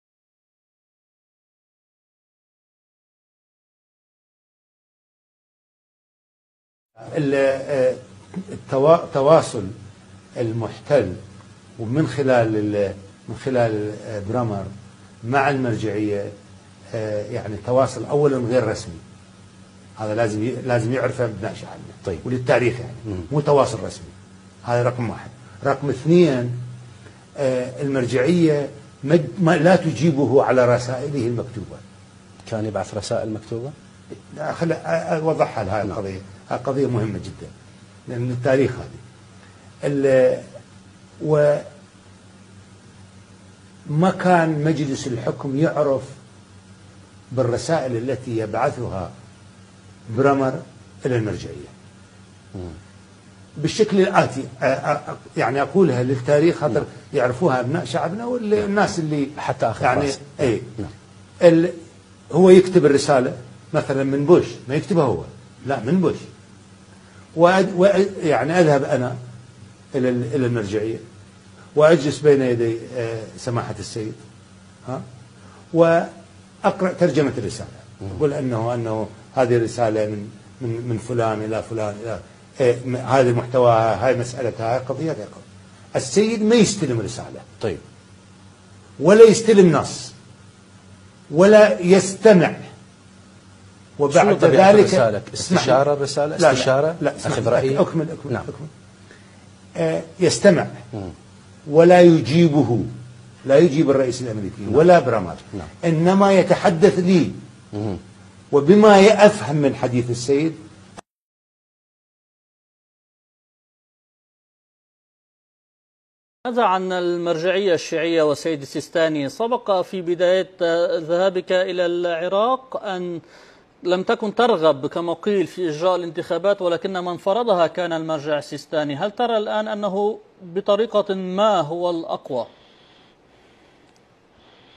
التواصل المحتل ومن خلال من خلال برامر مع المرجعية يعني تواصل اولا غير رسمي. هذا لازم لازم يعرفه ابناء شعبنا طيب. وللتاريخ يعني. مو تواصل رسمي. هذا رقم واحد. رقم اثنين المرجعية لا تجيبه على رسائله المكتوبة. كان يبعث رسائل مكتوبة؟ خل أوضحها هاي القضية. هاي قضيه مهمة جدا. لأن التاريخ هذه. و ما كان مجلس الحكم يعرف بالرسائل التي يبعثها برمر إلى المرجعية. بالشكل الآتي يعني أقولها للتاريخ خاطر يعرفوها أبناء شعبنا والناس اللي حتى آخر يعني أي نعم. هو يكتب الرسالة مثلا من بوش ما يكتبها هو. لا من بوش. ويعني أذهب أنا إلى المرجعية. وأجلس بين يدي سماحة السيد ها؟ وأقرأ ترجمة الرسالة. أقول أنه أنه هذه الرسالة من من من فلان إلى فلان إلى هذه محتواها هاي مسألتها هاي قضيتها السيد ما يستلم رسالة. طيب. ولا يستلم نص. ولا يستمع. وبعد ذلك رسالك استشارة الرسالة؟ استشارة؟ لا, لا, أخذ رأي أكمل أكمل, نعم. أكمل. آه يستمع. مم. ولا يجيبه لا يجيب الرئيس الأمريكي نعم. ولا برامات نعم. إنما يتحدث لي مم. وبما يفهم من حديث السيد ماذا عن المرجعية الشيعية وسيد السيستاني سبق في بداية ذهابك إلى العراق أن لم تكن ترغب كما قيل في إجراء الانتخابات ولكن من فرضها كان المرجع السيستاني هل ترى الآن أنه بطريقة ما هو الأقوى؟